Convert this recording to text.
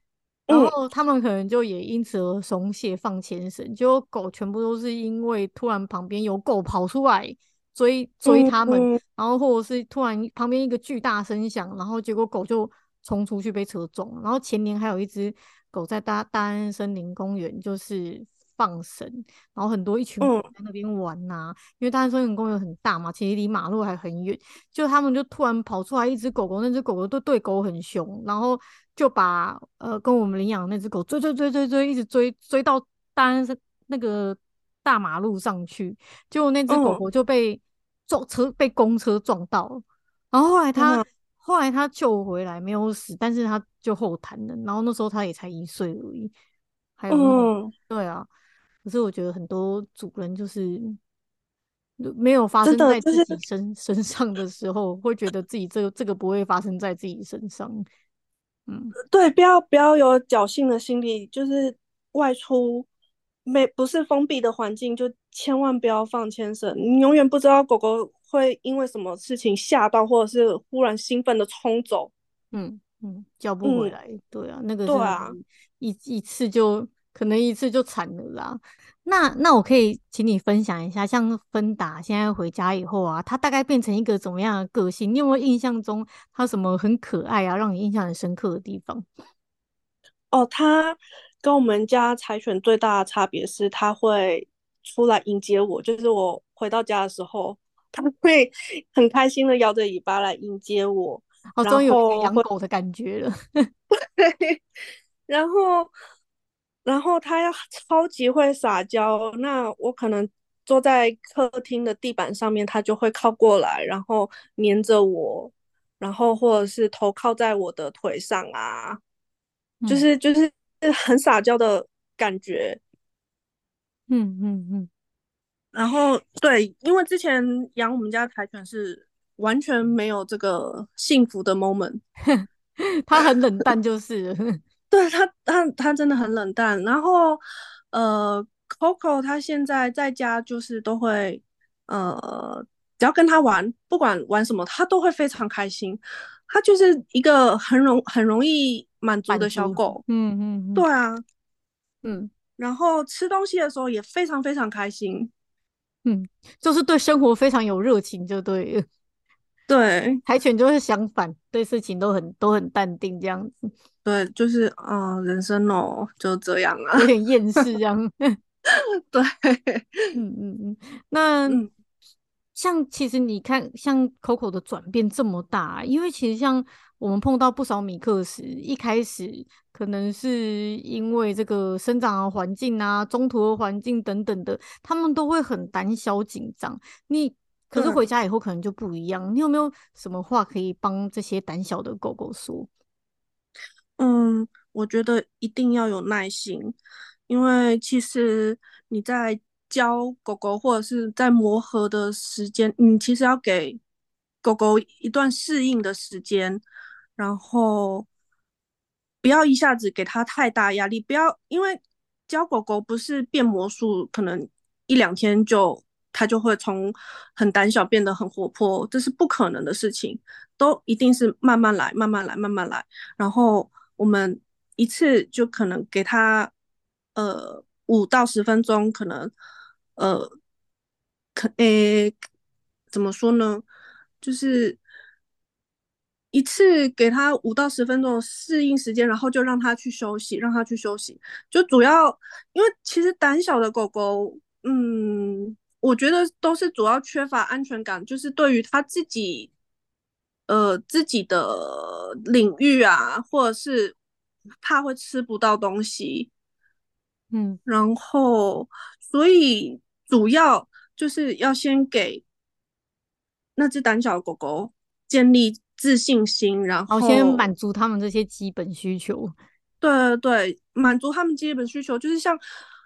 然后他们可能就也因此而松懈放牵绳，结果狗全部都是因为突然旁边有狗跑出来。追追他们，嗯、然后或者是突然旁边一个巨大声响，然后结果狗就冲出去被车撞。然后前年还有一只狗在大大安森林公园就是放生，然后很多一群狗在那边玩呐、啊。嗯、因为大安森林公园很大嘛，其实离马路还很远，就他们就突然跑出来一只狗狗，那只狗狗都对狗很凶，然后就把呃跟我们领养的那只狗追追追追追，一直追追到大安森那个。大马路上去，结果那只狗狗就被撞车，哦、被公车撞到，然后后来他、嗯、后来他救回来没有死，但是他就后瘫了。然后那时候他也才一岁而已，还有、嗯、对啊。可是我觉得很多主人就是没有发生在自己身、就是、身上的时候，会觉得自己这个这个不会发生在自己身上。嗯，对，不要不要有侥幸的心理，就是外出。没不是封闭的环境，就千万不要放牵绳。你永远不知道狗狗会因为什么事情吓到，或者是忽然兴奋的冲走。嗯嗯，叫不回来。嗯、对啊，那个是对啊，一一次就可能一次就惨了啦。那那我可以请你分享一下，像芬达现在回家以后啊，它大概变成一个怎么样的个性？你有没有印象中它什么很可爱啊，让你印象很深刻的地方？哦，它。跟我们家柴犬最大的差别是，它会出来迎接我，就是我回到家的时候，它会 很开心的摇着尾巴来迎接我。哦，终于有养狗的感觉了。对，然后，然后它要超级会撒娇，那我可能坐在客厅的地板上面，它就会靠过来，然后黏着我，然后或者是头靠在我的腿上啊，就是就是。很撒娇的感觉，嗯嗯嗯，然后对，因为之前养我们家柴犬是完全没有这个幸福的 moment，它很冷淡，就是，对它它它真的很冷淡。然后呃，Coco 它现在在家就是都会呃，只要跟它玩，不管玩什么，它都会非常开心。它就是一个很容很容易满足的小狗，嗯嗯，嗯，对啊，嗯，然后吃东西的时候也非常非常开心，嗯，就是对生活非常有热情，就对，对，柴犬就是相反，对事情都很都很淡定这样子，对，就是啊、呃，人生哦就这样啊，有点厌世这样，对，嗯嗯嗯，那。嗯像其实你看，像 Coco 的转变这么大，因为其实像我们碰到不少米克斯，一开始可能是因为这个生长的环境啊、中途的环境等等的，他们都会很胆小紧张。你可是回家以后可能就不一样。你有没有什么话可以帮这些胆小的狗狗说？嗯，我觉得一定要有耐心，因为其实你在。教狗狗或者是在磨合的时间，你其实要给狗狗一段适应的时间，然后不要一下子给它太大压力。不要因为教狗狗不是变魔术，可能一两天就它就会从很胆小变得很活泼，这是不可能的事情。都一定是慢慢来，慢慢来，慢慢来。然后我们一次就可能给它呃五到十分钟，可能。呃，可诶，怎么说呢？就是一次给他五到十分钟的适应时间，然后就让他去休息，让他去休息。就主要因为其实胆小的狗狗，嗯，我觉得都是主要缺乏安全感，就是对于他自己，呃，自己的领域啊，或者是怕会吃不到东西，嗯，然后所以。主要就是要先给那只胆小的狗狗建立自信心，然后先满足他们这些基本需求。对对对，满足他们基本需求，就是像